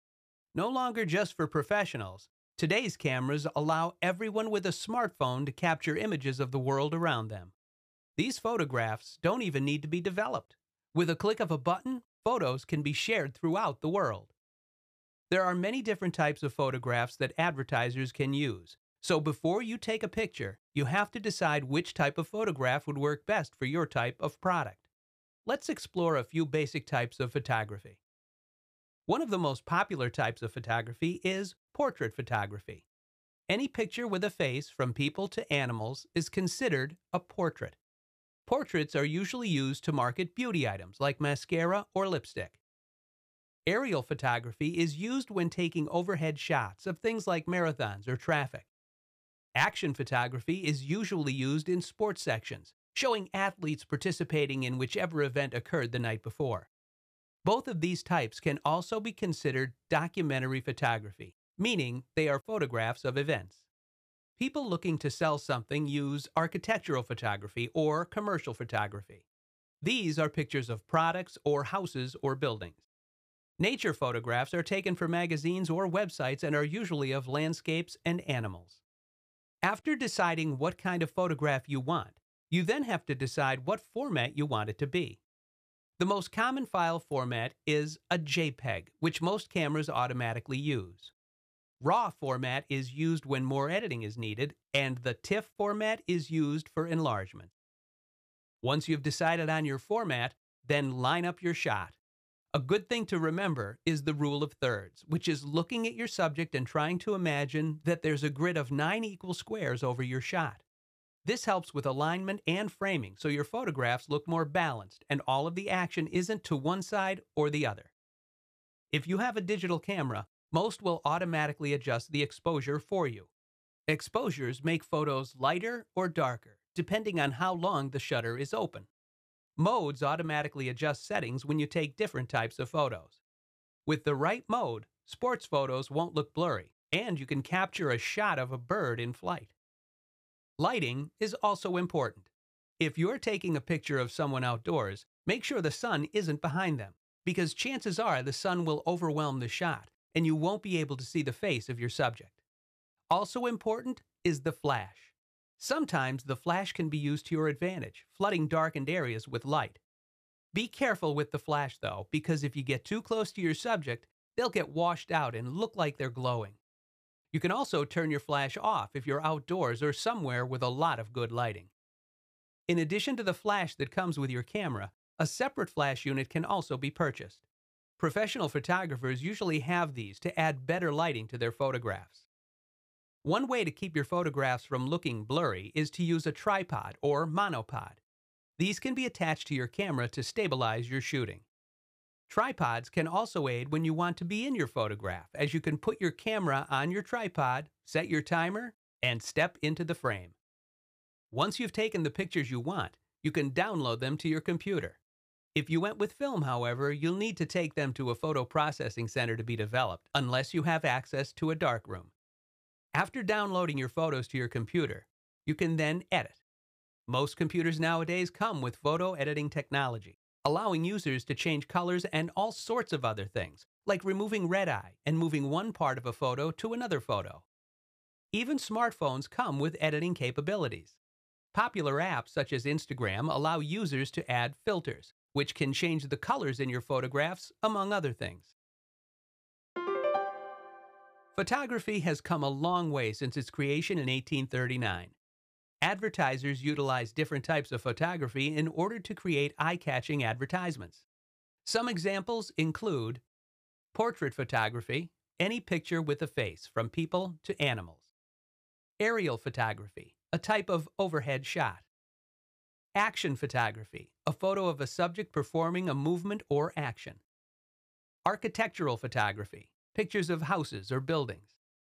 No longer just for professionals, today's cameras allow everyone with a smartphone to capture images of the world around them. These photographs don't even need to be developed. With a click of a button, photos can be shared throughout the world. There are many different types of photographs that advertisers can use, so before you take a picture, you have to decide which type of photograph would work best for your type of product. Let's explore a few basic types of photography. One of the most popular types of photography is portrait photography. Any picture with a face from people to animals is considered a portrait. Portraits are usually used to market beauty items like mascara or lipstick. Aerial photography is used when taking overhead shots of things like marathons or traffic. Action photography is usually used in sports sections, showing athletes participating in whichever event occurred the night before. Both of these types can also be considered documentary photography, meaning they are photographs of events. People looking to sell something use architectural photography or commercial photography. These are pictures of products or houses or buildings. Nature photographs are taken for magazines or websites and are usually of landscapes and animals. After deciding what kind of photograph you want, you then have to decide what format you want it to be. The most common file format is a JPEG, which most cameras automatically use. RAW format is used when more editing is needed, and the TIFF format is used for enlargement. Once you've decided on your format, then line up your shot. A good thing to remember is the rule of thirds, which is looking at your subject and trying to imagine that there's a grid of nine equal squares over your shot. This helps with alignment and framing so your photographs look more balanced and all of the action isn't to one side or the other. If you have a digital camera, most will automatically adjust the exposure for you. Exposures make photos lighter or darker, depending on how long the shutter is open. Modes automatically adjust settings when you take different types of photos. With the right mode, sports photos won't look blurry, and you can capture a shot of a bird in flight. Lighting is also important. If you're taking a picture of someone outdoors, make sure the sun isn't behind them, because chances are the sun will overwhelm the shot and you won't be able to see the face of your subject. Also important is the flash. Sometimes the flash can be used to your advantage, flooding darkened areas with light. Be careful with the flash though, because if you get too close to your subject, they'll get washed out and look like they're glowing. You can also turn your flash off if you're outdoors or somewhere with a lot of good lighting. In addition to the flash that comes with your camera, a separate flash unit can also be purchased. Professional photographers usually have these to add better lighting to their photographs. One way to keep your photographs from looking blurry is to use a tripod or monopod. These can be attached to your camera to stabilize your shooting. Tripods can also aid when you want to be in your photograph, as you can put your camera on your tripod, set your timer, and step into the frame. Once you've taken the pictures you want, you can download them to your computer. If you went with film, however, you'll need to take them to a photo processing center to be developed, unless you have access to a darkroom. After downloading your photos to your computer, you can then edit. Most computers nowadays come with photo editing technology, allowing users to change colors and all sorts of other things, like removing red eye and moving one part of a photo to another photo. Even smartphones come with editing capabilities. Popular apps such as Instagram allow users to add filters, which can change the colors in your photographs, among other things. Photography has come a long way since its creation in 1839. Advertisers utilize different types of photography in order to create eye catching advertisements. Some examples include portrait photography, any picture with a face, from people to animals, aerial photography, a type of overhead shot, action photography, a photo of a subject performing a movement or action, architectural photography, pictures of houses or buildings.